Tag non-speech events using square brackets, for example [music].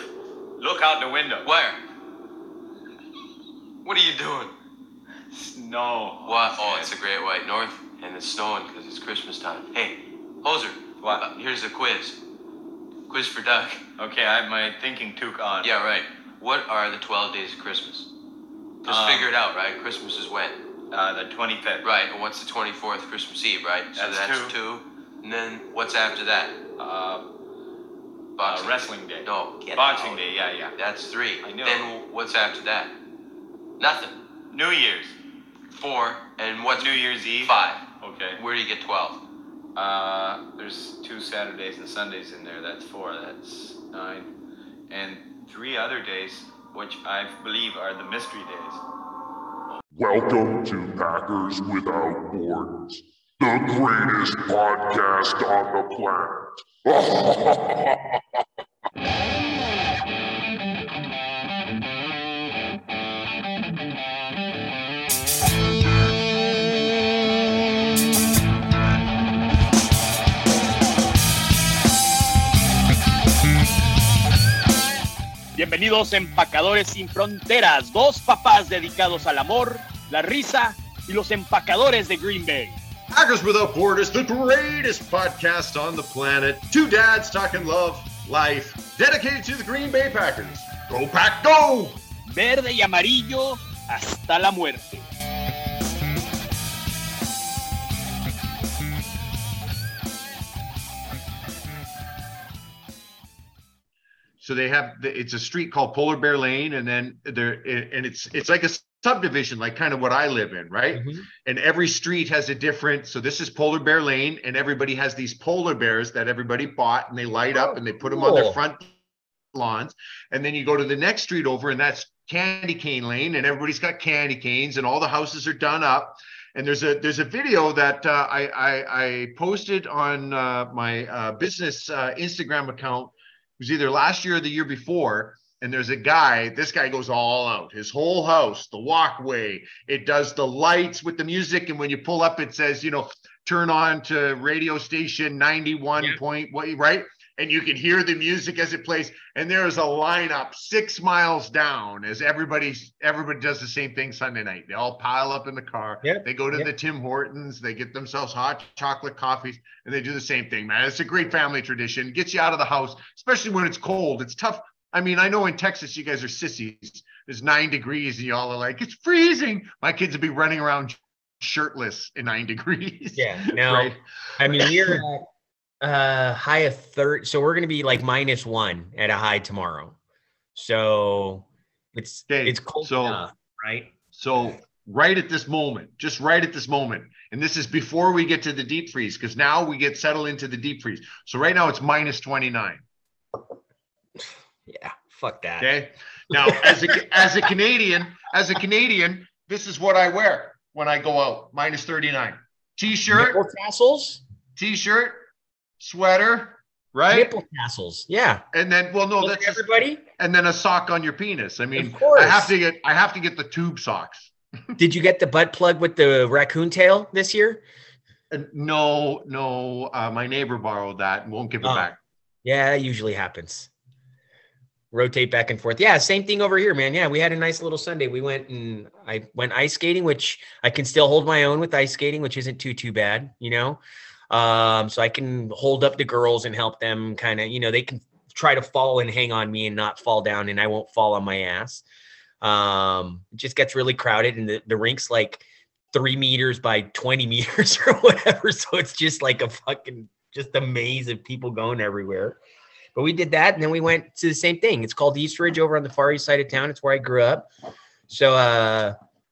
Look out the window. Where? What are you doing? Snow. What? Oh, it's a great white north, and it's snowing because it's Christmas time. Hey, Hoser. What? Uh, here's a quiz. Quiz for Doug. Okay, I have my thinking toque on. Yeah, right. What are the 12 days of Christmas? Just Um, figure it out, right? Christmas is when? Uh, the 25th. Right, and what's the 24th Christmas Eve, right? So That's that's two. two. And then what's after that? Uh, uh, Boxing wrestling day. No, get Boxing out. Day, yeah, yeah. That's three. I know. Then what's after that? Nothing. New Year's. Four. And what's New Year's Eve. five? Okay. Where do you get 12? Uh, there's two Saturdays and Sundays in there. That's four. That's nine. And three other days, which I believe are the mystery days. Welcome to Packers Without Borders, the greatest podcast on the planet. [laughs] Bienvenidos Empacadores sin Fronteras, dos papás dedicados al amor, la risa y los empacadores de Green Bay. Packers Without Borders, the greatest podcast on the planet. Two dads talking love, life, dedicated to the Green Bay Packers. Go Pack, go! Verde y amarillo hasta la muerte. So they have it's a street called Polar Bear Lane, and then there and it's it's like a subdivision, like kind of what I live in, right? And every street has a different. So this is Polar Bear Lane, and everybody has these polar bears that everybody bought, and they light up and they put them on their front lawns. And then you go to the next street over, and that's Candy Cane Lane, and everybody's got candy canes, and all the houses are done up. And there's a there's a video that uh, I, I I posted on uh, my uh, business uh, Instagram account. It was either last year or the year before. And there's a guy. This guy goes all out. His whole house, the walkway. It does the lights with the music, and when you pull up, it says, you know, turn on to radio station 91 point what right and you can hear the music as it plays and there is a lineup six miles down as everybody everybody does the same thing sunday night. They all pile up in the car. Yep, they go to yep. the tim hortons. They get themselves hot chocolate coffees and they do the same thing man. It's a great family tradition. Gets you out of the house especially when it's cold. It's tough. I mean i know in texas you guys are sissies. There's nine degrees and y'all are like it's freezing. My kids would be running around shirtless in nine degrees. Yeah. [laughs] Now, right? I mean, you're at [laughs] uh, high of third, so we're going to be like minus one at a high tomorrow. So it's Okay, it's cold so- enough, right? So right at this moment, just right at this moment, and this is before we get to the deep freeze, because now we get settled into the deep freeze. So right now it's minus 29. Yeah. Fuck that. Okay. Now, as a [laughs] as a Canadian, as a Canadian, this is what I wear when I go out. Minus 39. T-shirt, Nipple tassels. t-shirt, sweater, right? Nipple tassels. Yeah. And then, well, no, that's everybody. and then a sock on your penis. I mean, course. I have to get I have to get the tube socks. [laughs] Did you get the butt plug with the raccoon tail this year? Uh, no, no, uh, my neighbor borrowed that and won't give it Oh. back. Yeah, that usually happens. Rotate back and forth. Yeah, same thing over here, man. Yeah, we had a nice little Sunday. We went and I went ice skating, which I can still hold my own with ice skating, which isn't too too bad, you know. Um, so I can hold up the girls and help them kind of, you know, they can try to fall and hang on me and not fall down, and I won't fall on my ass. Um, it just gets really crowded, and the, the rink's like three meters by 20 [laughs] meters or whatever. So it's just like a fucking just a maze of people going everywhere. But we did that, and then we went to the same thing. It's called Eastridge over on the far east side of town. It's where I grew up. So uh